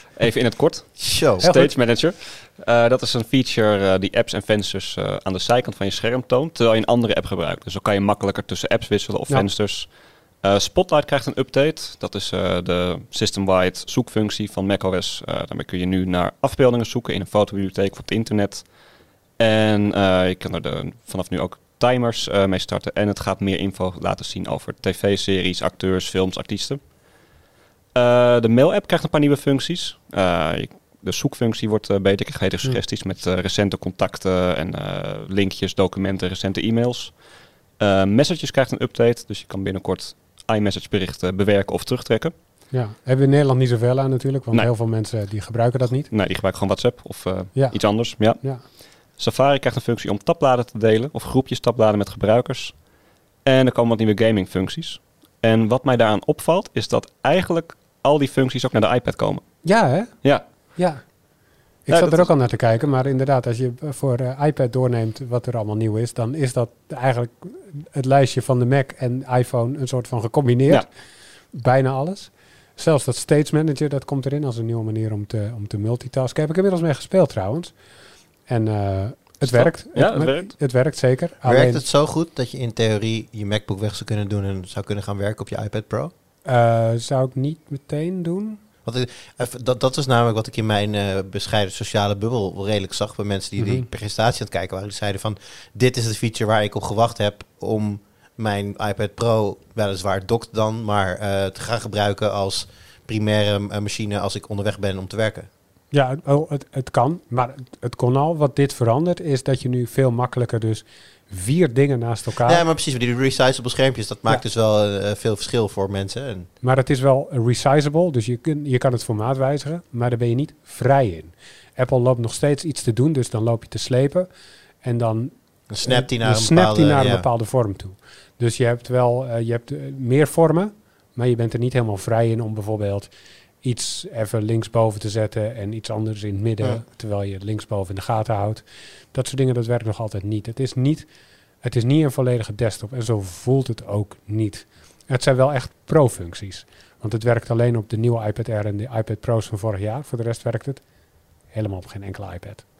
Even in het kort. Show. Stage. Manager. Eh, dat is een feature eh, die apps en vensters eh, aan de zijkant van je scherm toont, terwijl je een andere app gebruikt. Dus dan kan je makkelijker tussen apps wisselen of Ja. vensters. Eh, Spotlight krijgt een update. Dat is eh, de system-wide zoekfunctie van macOS. Eh daarmee kun je nu naar afbeeldingen zoeken in een fotobibliotheek of op het internet. En je kan er de, vanaf nu ook timers mee starten. En het gaat meer info laten zien over tv-series, acteurs, films, artiesten. De mail-app krijgt een paar nieuwe functies. Je- de zoekfunctie wordt beter. Ik krijg suggesties met recente contacten en linkjes, documenten, recente e-mails. Eh, messages krijgt een update, dus je kan binnenkort iMessage berichten bewerken of terugtrekken. Ja, hebben we in Nederland niet zoveel aan natuurlijk, want Nee. heel veel mensen die gebruiken dat niet. Nee, die gebruiken gewoon WhatsApp of eh, Ja. iets anders. Ja. Ja. Safari krijgt een functie om tabbladen te delen of groepjes tabbladen met gebruikers. En er komen wat nieuwe gaming functies. En wat mij daaraan opvalt is dat eigenlijk al die functies ook naar de iPad komen. Ja, hè? Ja, Ja. Ik zat er ook is- al naar te kijken, maar inderdaad, als je voor eh, iPad doorneemt wat er allemaal nieuw is, dan is dat eigenlijk het lijstje van de Mac en iPhone een soort van gecombineerd. Ja. Bijna alles. Zelfs dat Stage Manager, dat komt erin als een nieuwe manier om te, om te multitasken. Heb ik inmiddels mee gespeeld trouwens. En eh, het werkt. ja, het werkt. Het werkt zeker. Werkt het zo goed dat je in theorie je MacBook weg zou kunnen doen en zou kunnen gaan werken op je iPad Pro? eh, zou ik niet meteen doen. Want even, dat, dat was namelijk wat ik in mijn eh, bescheiden sociale bubbel redelijk zag bij mensen die die Mhm. presentatie aan het kijken waren. Die zeiden van, dit is het feature waar ik op gewacht heb om mijn iPad Pro, weliswaar dokt dan, maar eh, te gaan gebruiken als primaire eh, machine als ik onderweg ben om te werken. Ja, het- oh, het, het kan, maar het, het kon al. Wat dit verandert is dat je nu veel makkelijker dus vier dingen naast elkaar... Ja, maar precies, die resizable schermpjes, dat maakt Ja. dus wel eh, veel verschil voor mensen. En, Maar het is wel resizable, dus je, kun, je kan het formaat wijzigen, maar daar ben je niet vrij in. Apple loopt nog steeds iets te doen, dus dan loop je te slepen en dan, dan snapt hij dan naar een bepaalde... een vorm toe. Dus je hebt wel eh, je hebt, eh, meer vormen, maar je bent er niet helemaal vrij in om bijvoorbeeld iets even linksboven te zetten en iets anders in het midden, Ja. terwijl je het linksboven in de gaten houdt. Dat soort dingen, dat werkt nog altijd niet. Het is niet, het is niet een volledige desktop en zo voelt het ook niet. Het zijn wel echt pro-functies. Want het werkt alleen op de nieuwe iPad Air en de iPad Pro's van vorig jaar. Voor de rest werkt het helemaal op geen enkele iPad.